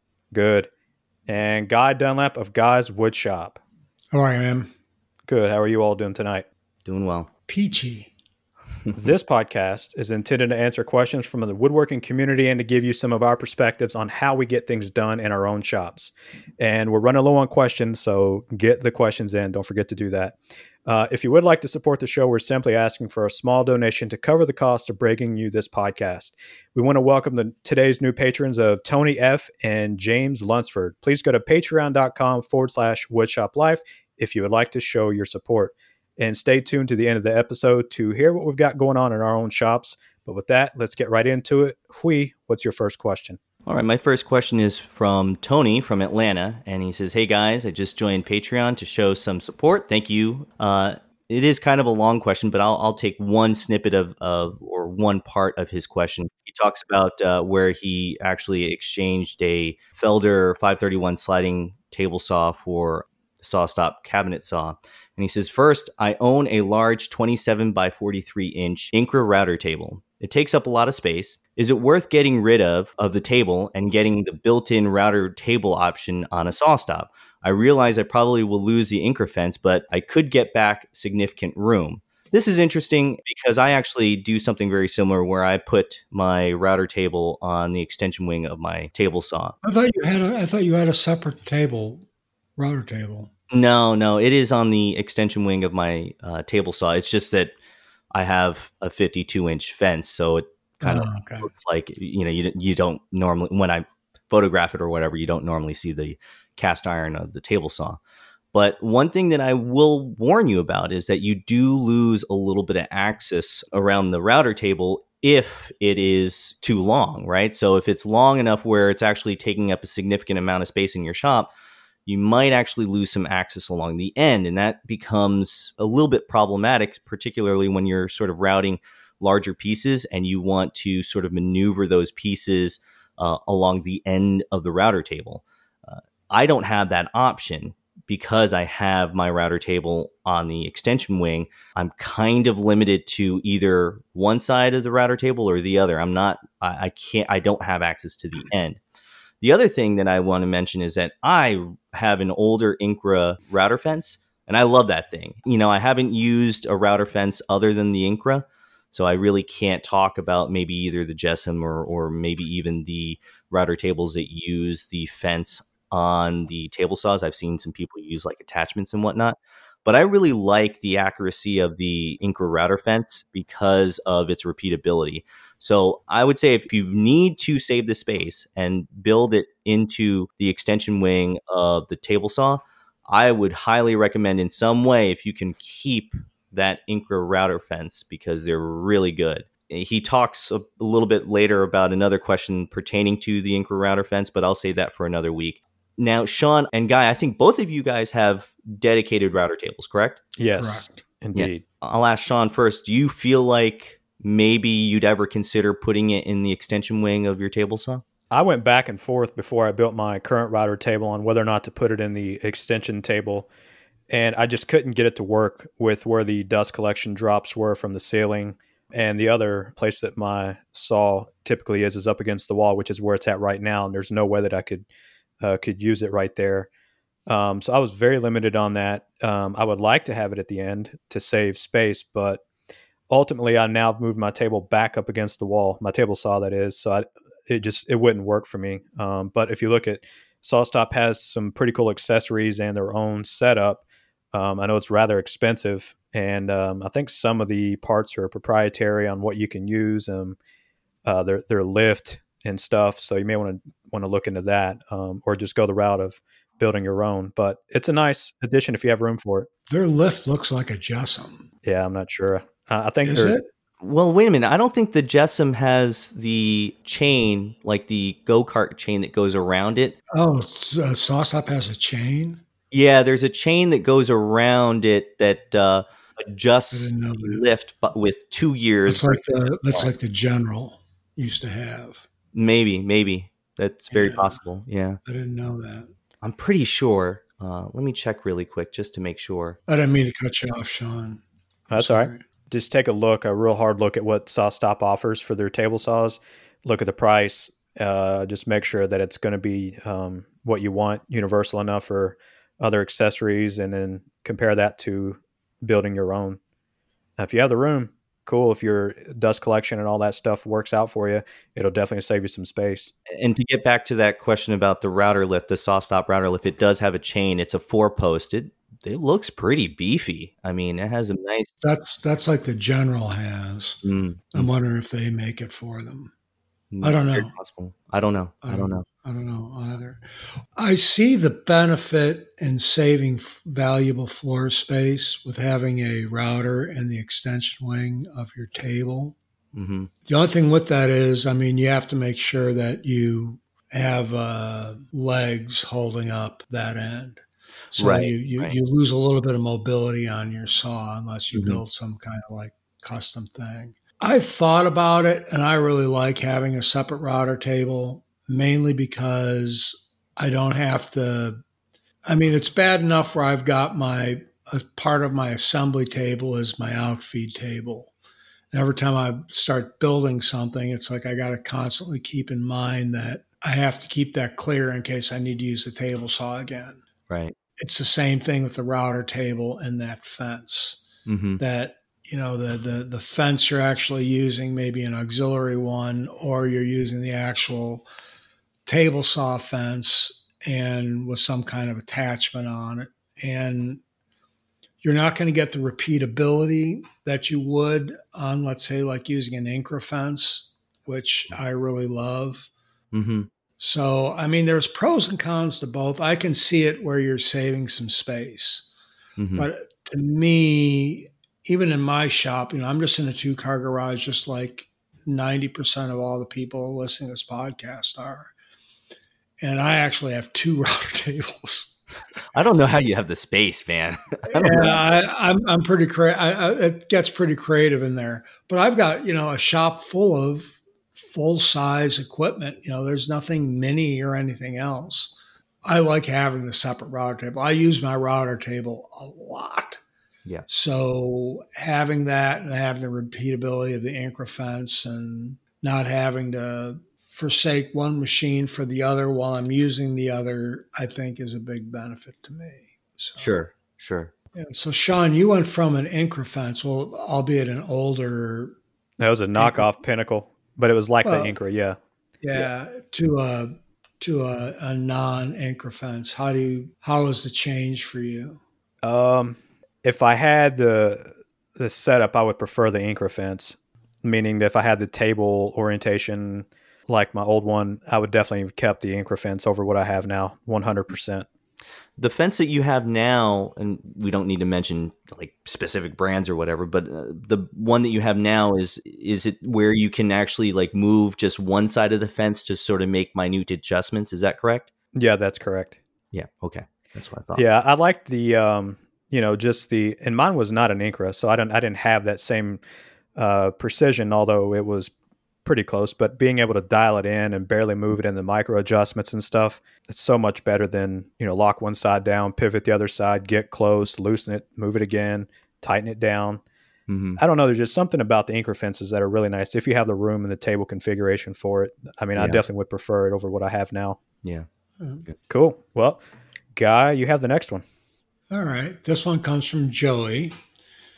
Good. And Guy Dunlap of Guy's Woodshop. How are you, man? Good. How are you all doing tonight? Doing well. Peachy. this podcast is intended to answer questions from the woodworking community and to give you some of our perspectives on how we get things done in our own shops. And we're running low on questions, so get the questions in. Don't forget to do that. Uh, if you would like to support the show, we're simply asking for a small donation to cover the cost of bringing you this podcast. We want to welcome the today's new patrons of Tony F. and James Lunsford. Please go to patreon.com forward slash woodshop life if you would like to show your support and stay tuned to the end of the episode to hear what we've got going on in our own shops. But with that, let's get right into it. Hui, what's your first question? All right, my first question is from Tony from Atlanta, and he says, "Hey guys, I just joined Patreon to show some support. Thank you. Uh, it is kind of a long question, but I'll, I'll take one snippet of, of or one part of his question. He talks about uh, where he actually exchanged a Felder 531 sliding table saw for SawStop cabinet saw. And he says, First, I own a large 27 by 43 inch Incra router table. It takes up a lot of space. Is it worth getting rid of of the table and getting the built-in router table option on a saw stop? I realize I probably will lose the Incra fence, but I could get back significant room. This is interesting because I actually do something very similar where I put my router table on the extension wing of my table saw. I thought you had a I thought you had a separate table, router table. No, no, it is on the extension wing of my uh, table saw. It's just that I have a 52 inch fence, so it kind of Oh, okay. looks like you know you you don't normally when I photograph it or whatever you don't normally see the cast iron of the table saw. But one thing that I will warn you about is that you do lose a little bit of axis around the router table if it is too long, right? So if it's long enough where it's actually taking up a significant amount of space in your shop, you might actually lose some axis along the end. And that becomes a little bit problematic, particularly when you're sort of routing larger pieces and you want to sort of maneuver those pieces uh, along the end of the router table. Uh, I don't have that option because I have my router table on the extension wing. I'm kind of limited to either one side of the router table or the other. I'm not, I, I can't, I don't have access to the end. The other thing that I want to mention is that I have an older Incra router fence, and I love that thing. You know, I haven't used a router fence other than the Incra, so I really can't talk about maybe either the JessEm or, or maybe even the router tables that use the fence on the table saws. I've seen some people use like attachments and whatnot. But I really like the accuracy of the Incra router fence because of its repeatability. So I would say if you need to save the space and build it into the extension wing of the table saw, I would highly recommend in some way if you can keep that Incra router fence because they're really good. Eh, he talks a little bit later about another question pertaining to the Incra router fence, but I'll save that for another week. Now, Sean and Guy, I think both of you guys have dedicated router tables, correct? Yes, Correct. indeed. I'll ask Sean first. Do you feel like maybe you'd ever consider putting it in the extension wing of your table saw? I went back and forth before I built my current router table on whether or not to put it in the extension table. And I just couldn't get it to work with where the dust collection drops were from the ceiling. And the other place that my saw typically is is up against the wall, which is where it's at right now. And there's no way that I could uh, could use it right there. Um, so I was very limited on that. Um, I would like to have it at the end to save space, but ultimately I now moved my table back up against the wall, my table saw that is. So I, it just it wouldn't work for me. Um, but if you look at SawStop has some pretty cool accessories and their own setup. Um, I know it's rather expensive, and um, I think some of the parts are proprietary on what you can use, um, uh, their their lift and stuff. So you may want to want to look into that, um, or just go the route of building your own. But it's a nice addition if you have room for it. Their lift looks like a JessEm. Yeah, I'm not sure. Uh, I think Is it? Well, wait a minute. I don't think the JessEm has the chain, like the go kart chain that goes around it. Oh, s- uh, SawStop has a chain. Yeah, there's a chain that goes around it that uh, adjusts the that. lift, but with two gears. It's like the that's like the general used to have. Maybe, maybe that's very Yeah. possible. Yeah, I didn't know that. I'm pretty sure. Uh, let me check really quick just to make sure. I didn't mean to cut you off, Sean. That's all right. Just take a look, a real hard look at what SawStop offers for their table saws. Look at the price. Uh, just make sure that it's going to be um, what you want, universal enough for other accessories, and then compare that to building your own. Now, if you have the room, cool. If your dust collection and all that stuff works out for you, it'll definitely save you some space. And to get back to that question about the router lift, the saw stop router lift, it does have a chain. It's a four post. It it looks pretty beefy. I mean, it has a nice. That's that's like the general has. Mm, I'm wondering if they make it for them. I don't know. Possible. I don't know. I don't know. I don't know either. I see the benefit in saving valuable floor space with having a router in the extension wing of your table. Mm-hmm. The only thing with that is, I mean, you have to make sure that you have uh, legs holding up that end. So Right, you, you, right. you lose a little bit of mobility on your saw unless you Mhm. build some kind of like custom thing. I've thought about it and I really like having a separate router table mainly because I don't have to. I mean, it's bad enough where I've got my a part of my assembly table is my outfeed table. And every time I start building something, it's like I got to constantly keep in mind that I have to keep that clear in case I need to use the table saw again. Right. It's the same thing with the router table and that fence Mm-hmm. that you know the the the fence you're actually using maybe an auxiliary one or you're using the actual table saw fence and with some kind of attachment on it and you're not going to get the repeatability that you would on let's say like using an Incra fence which I really love Mm-hmm. so, I mean, there's pros and cons to both. I can see it where you're saving some space. Mm-hmm. But to me, even in my shop, you know, I'm just in a two car garage, just like 90% of all the people listening to this podcast are. And I actually have two router tables. I don't know how you have the space, man. I yeah, I, I'm, I'm pretty I, it gets pretty creative in there. But I've got, you know, a shop full of full size equipment. You know, there's nothing mini or anything else. I like having the separate router table. I use my router table a lot. Yeah. So having that and having the repeatability of the Incra fence and not having to forsake one machine for the other while I'm using the other, I think is a big benefit to me. So. Sure. Sure. Yeah. So, Sean, you went from an Incra fence, well, albeit an older, That was a knockoff Pinnacle, but it was like Well- the Incra, yeah. yeah, to a to a, a non Incra fence. How do you? How was the change for you? Um, if I had the the setup, I would prefer the Incra fence. Meaning that if I had the table orientation like my old one, I would definitely have kept the Incra fence over what I have now, one hundred percent. The fence that you have now, and we don't need to mention like specific brands or whatever, but uh, the one that you have now is is it where you can actually like move just one side of the fence to sort of make minute adjustments? Is that correct? Yeah, that's correct. Yeah. Okay. That's what I thought. Yeah, I liked the um, you know, just the and mine was not an Incra, so I don't I didn't have that same uh, precision, although it was pretty close. But being able to dial it in and barely move it in the micro adjustments and stuff, it's so much better than you know lock one side down, pivot the other side, get close, loosen it, move it again, tighten it down. hmm I don't know. There's just something about the Incra fences that are really nice if you have the room and the table configuration for it. I mean, I definitely would prefer it over what I have now. Yeah. Cool. Well, Guy, you have the next one. All right. This one comes from Joey.